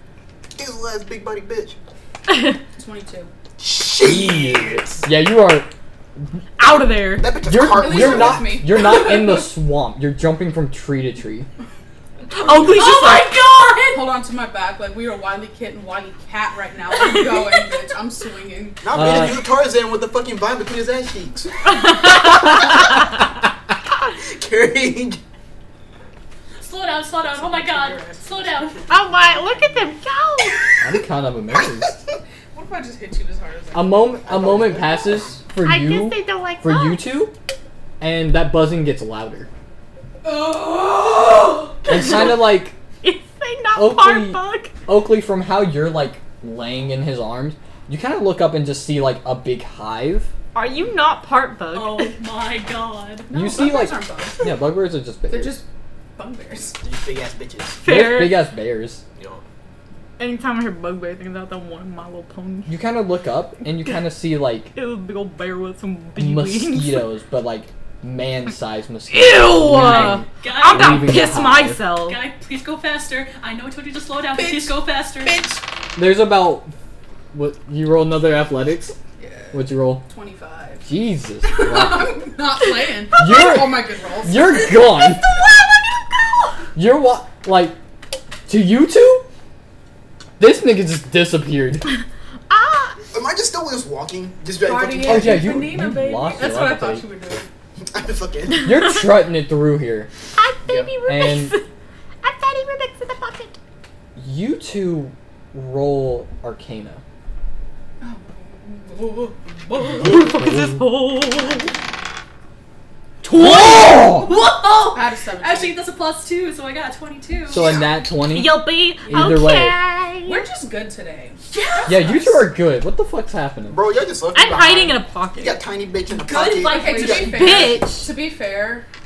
His last big body bitch. Twenty-two. Shit. Yeah, you are Out of there. That bitch is You're, cartwheeling. you're it not was me. you're not in the swamp. You're jumping from tree to tree. Oakley's Oh, just like, Oh my Hold on to my back, like we are wily kid and wily cat right now. I'm going, bitch. I'm swinging. Not Uh, being a new Tarzan with the fucking vine between his ass cheeks. Carrying. god! Slow down, slow down. Oh my god. Slow down. oh my, look at them go. I'm kind of amazed. What if I just hit you as hard as I A moment a moment passes for I you guess they don't like for us. you two, and that buzzing gets louder. Oh! It's kind of like Is they not part Oakley- bug? Oakley from how you're like laying in his arms. You kind of look up and just see like a big hive. Are you not part bug? Oh my god. you see like aren't bugs. yeah, bugbirds are just bears. They're just bugbears. These big ass bitches. They're Fair. big ass bears. Yo. Anytime I hear bugbear, I think about that one My Little Pony. You kind of look up and you kind of see like It was a big old bear with some bee wings. Ew! mosquitoes, but like man-sized mosquitoes. Uh, Leaving- Guy, I'm Leaving gonna the piss hive. myself. guy, please go faster. I know I told you to slow down, but Bitch. please go faster. Bitch. There's about what you roll another athletics. Yeah. What'd you roll? Twenty-five. Jesus, Christ. I'm not playing. You're- oh my good rolls. you're gone. You're what? Like to you two? This nigga just disappeared. Ah, Am I just still just walking? Just very Party. fucking Oh talking? yeah, you, Banana, you baby. lost That's your what I appetite. thought you were doing. I'm fucking. You're trutting it through here. I baby And- Rubik's. I fatty Rubik's in the bucket. You two roll Arcana. Fuck is this hole? Twelve. Whoa! I had a seven. Actually, that's a plus two, so I got a 22. So a nat twenty. You'll be Either way. okay. we're just good today. yeah. Yeah, you two are good. What the fuck's happening? Bro, you're just left I'm behind. hiding in a You pocket. got tiny bitch in the Good, pocket. like, Okay, to be fair, Bitch. to be fair,